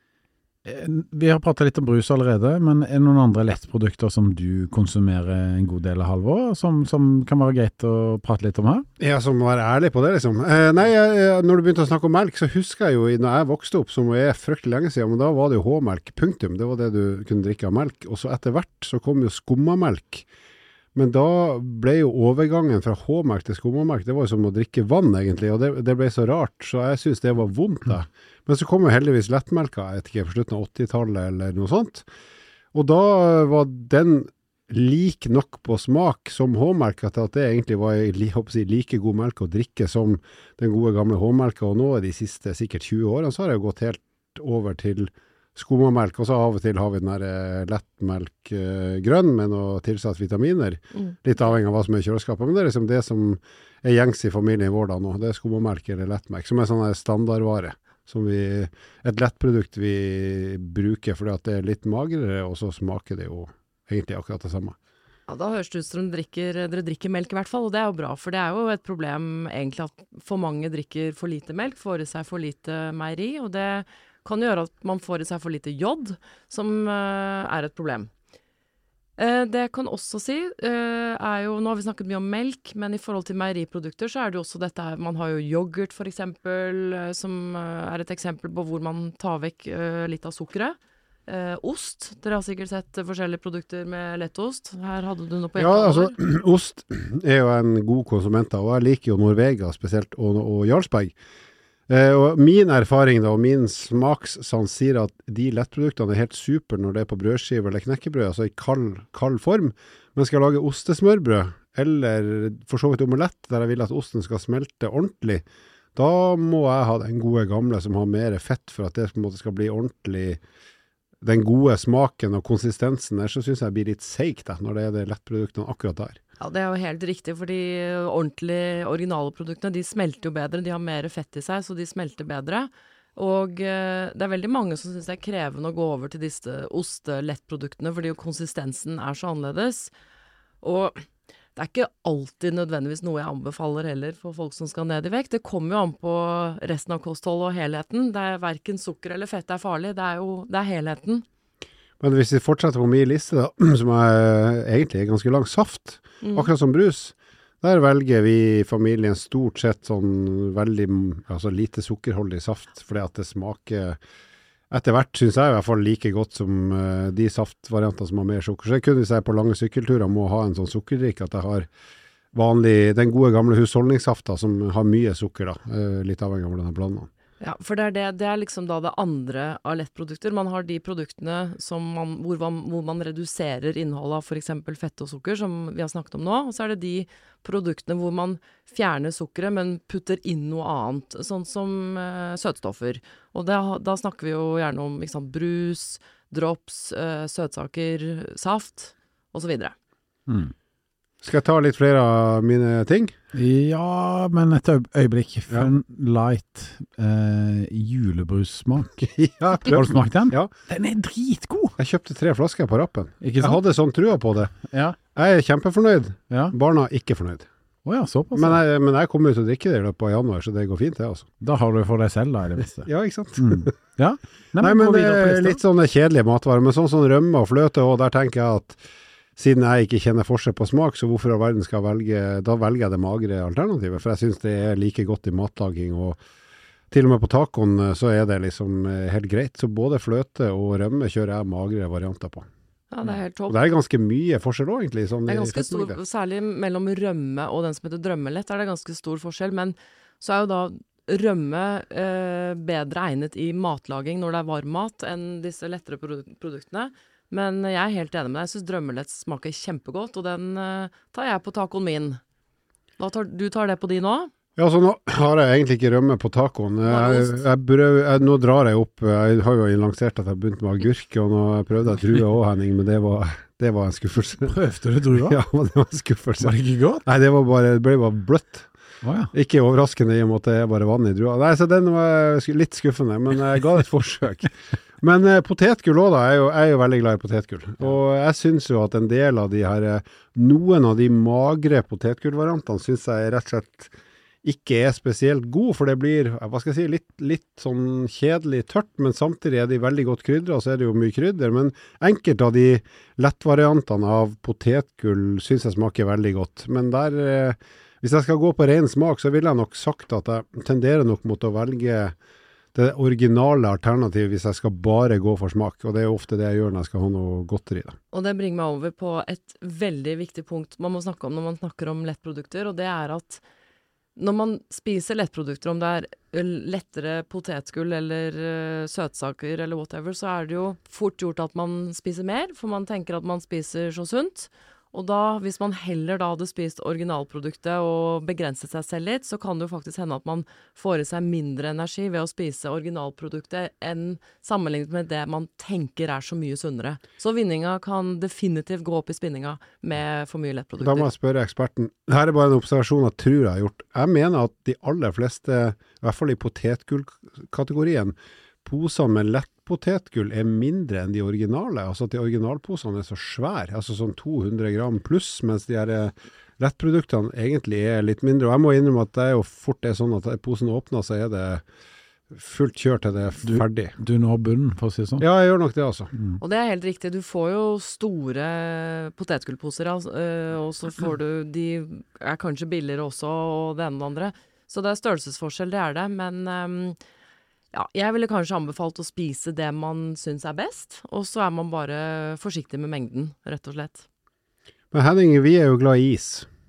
Eh, Vi har pratet litt om brus allerede, men er det noen andre lettprodukter som du konsumerer en god del av, Halvor, som, som kan være greit å prate litt om her? Ja, som må være ærlig på det, liksom. Eh, nei, jeg, når du begynte å snakke om melk, så husker jeg jo når jeg vokste opp, som er fryktelig lenge siden, men da var det jo H-melk, punktum. Det var det du kunne drikke av melk. Og så etter hvert så kom jo skummamelk. Men da ble jo overgangen fra H-melk til skummamelk, det var jo som å drikke vann, egentlig. Og det, det ble så rart, så jeg syns det var vondt, da. Men så kom jo heldigvis lettmelka, jeg ikke, på slutten av 80-tallet eller noe sånt. Og da var den lik nok på smak som H-melka til at det egentlig var jeg, like god melk å drikke som den gode gamle H-melka. Og nå de siste sikkert 20 årene så har jeg gått helt over til skummamelk, og så av og til har vi den der eh, lettmelk eh, grønn med noe tilsatt vitaminer. Mm. Litt avhengig av hva som er i kjøleskapet. Men det er liksom det som er gjengs i familien vår da nå. Det er skummamelk eller lettmelk, som er sånn standardvare. Som vi, et lettprodukt vi bruker fordi at det er litt magrere, og så smaker det jo egentlig akkurat det samme. Ja, Da høres det ut som drikker, dere drikker melk i hvert fall, og det er jo bra. For det er jo et problem egentlig at for mange drikker for lite melk, får i seg for lite meieri. Og det kan gjøre at man får i seg for lite jod, som eh, er et problem. Eh, det jeg kan også si, eh, er jo Nå har vi snakket mye om melk, men i forhold til meieriprodukter så er det jo også dette her Man har jo yoghurt, for eksempel, som er et eksempel på hvor man tar vekk litt av sukkeret. Eh, ost. Dere har sikkert sett forskjellige produkter med lettost. Her hadde du noe på Ja, altså, ost er jo en god konsument, og jeg liker jo Norvega spesielt, og, og Jarlsberg. Eh, og min erfaring da, og min smakssans sier at de lettproduktene er helt super når det er på brødskive eller knekkebrød, altså i kald, kald form. Men skal jeg lage ostesmørbrød, eller for så vidt omelett, der jeg vil at osten skal smelte ordentlig, da må jeg ha den gode gamle som har mer fett for at det på en måte skal bli ordentlig den gode smaken og konsistensen der, så syns jeg blir litt seigt når det er de lettproduktene akkurat der. Ja, det er jo helt riktig, for de ordentlige, originale produktene de smelter jo bedre. De har mer fett i seg, så de smelter bedre. Og eh, det er veldig mange som syns det er krevende å gå over til disse ostelettproduktene, fordi jo konsistensen er så annerledes. Og det er ikke alltid nødvendigvis noe jeg anbefaler heller for folk som skal ned i vekt. Det kommer jo an på resten av kostholdet og helheten. Det er Verken sukker eller fett er farlig, det er jo det er helheten. Men hvis vi fortsetter på min liste, da, som er egentlig ganske lang, saft, Mm. akkurat som brus, der velger vi i familien stort sett sånn veldig altså lite sukkerholdig saft, fordi at det smaker etter hvert, syns jeg i hvert fall, like godt som eh, de saftvariantene som har mer sukker. Så jeg kunne hvis jeg er på lange sykkelturer må ha en sånn sukkerdrikk at jeg har vanlig, den gode gamle husholdningssafta som har mye sukker, da. eh, litt avhengig av hvordan jeg blander den. Ja, for det er, det, det er liksom da det andre av lettprodukter. Man har de produktene man, hvor, man, hvor man reduserer innholdet av f.eks. fett og sukker, som vi har snakket om nå. Og så er det de produktene hvor man fjerner sukkeret, men putter inn noe annet. Sånn som eh, søtstoffer. Og det, da snakker vi jo gjerne om sant, brus, drops, eh, søtsaker, saft osv. Mm. Skal jeg ta litt flere av mine ting? Ja, men et øyeblikk. øyeblikk. Ja. Fun Light eh, julebrussmak. ja, Har du smakt den? Ja. Den er dritgod! Jeg kjøpte tre flasker på rappen. Jeg hadde sånn trua på det. Ja. Jeg er kjempefornøyd. ja. Barna ikke fornøyd. Oh ja, såpass. Men jeg, men jeg kommer jo til å drikke det i løpet av januar, så det går fint det, altså. Da har du det for deg selv, da, i det minste. Ja, ikke sant? Mm. Ja. Nei, men gå det er litt sånne kjedelige matvarer. Men sånn som rømme og fløte, og der tenker jeg at siden jeg ikke kjenner forskjell på smak, så hvorfor i all verden skal jeg velge Da velger jeg det magre alternativet, for jeg syns det er like godt i matlaging. og til og med på tacoen eh, så er det liksom eh, helt greit. Så både fløte og rømme kjører jeg magre varianter på. Ja, det er helt topp. Og det er ganske mye forskjell òg, egentlig. Sånn Det er ganske stor, særlig mellom rømme og den som heter drømmelett, er det ganske stor forskjell. Men så er jo da rømme eh, bedre egnet i matlaging når det er varm mat, enn disse lettere produktene. Men jeg er helt enig med deg. Jeg syns drømmelett smaker kjempegodt, og den eh, tar jeg på tacoen min. Tar, du tar det på din nå? Ja, så nå har jeg egentlig ikke rømme på tacoen. Jeg, jeg, brød, jeg, nå drar jeg opp Jeg har jo lansert at jeg har begynt med agurk, og nå prøvde jeg drue òg, Henning, men det var, det var en skuffelse. Prøvde du drua? Ja, men det var en skuffelse. Var det ikke godt? Nei, det var bare, det ble bare bløtt. Å ja. Ikke overraskende i og med at det er bare vann i drua. Nei, så den var litt skuffende, men jeg ga det et forsøk. Men eh, potetgull òg, da. Jeg er, jo, jeg er jo veldig glad i potetgull. Og jeg syns jo at en del av de her eh, Noen av de magre potetgullvariantene syns jeg rett og slett ikke er spesielt gode, for det blir eh, hva skal jeg si, litt, litt sånn kjedelig tørt, men samtidig er de veldig godt krydra, og så er det jo mye krydder. Men enkelte av de lettvariantene av potetgull syns jeg smaker veldig godt. Men der, eh, hvis jeg skal gå på ren smak, så ville jeg nok sagt at jeg tenderer nok mot å velge det originale alternativet hvis jeg skal bare gå for smak. Og det er jo ofte det jeg gjør når jeg skal ha noe godteri. Da. Og det bringer meg over på et veldig viktig punkt man må snakke om når man snakker om lettprodukter, og det er at når man spiser lettprodukter, om det er lettere potetgull eller uh, søtsaker eller whatever, så er det jo fort gjort at man spiser mer, for man tenker at man spiser så sunt. Og da, hvis man heller da hadde spist originalproduktet og begrenset seg selv litt, så kan det jo faktisk hende at man får i seg mindre energi ved å spise originalproduktet enn sammenlignet med det man tenker er så mye sunnere. Så vinninga kan definitivt gå opp i spinninga med for mye lettprodukter. Da må jeg spørre eksperten. Dette er bare en observasjon jeg tror jeg har gjort. Jeg mener at de aller fleste, i hvert fall i potetgullkategorien, poser med lettpotetgull er mindre enn de originale. Altså at de originalposene er så svære, altså sånn 200 gram pluss, mens de her eh, lettproduktene egentlig er litt mindre. Og jeg må innrømme at det er jo fort det er sånn at posen åpner, så er det fullt kjør til det er ferdig. Du når bunnen, for å si det sånn. Ja, jeg gjør nok det, altså. Og det er helt riktig. Du får jo store potetgullposer, altså, øh, og så får du De er kanskje billigere også, og det ene og det andre. Så det er størrelsesforskjell, det er det. Men øhm, ja, jeg ville kanskje anbefalt å spise det man syns er best, og så er man bare forsiktig med mengden, rett og slett. Men Henning, vi er jo glad i is.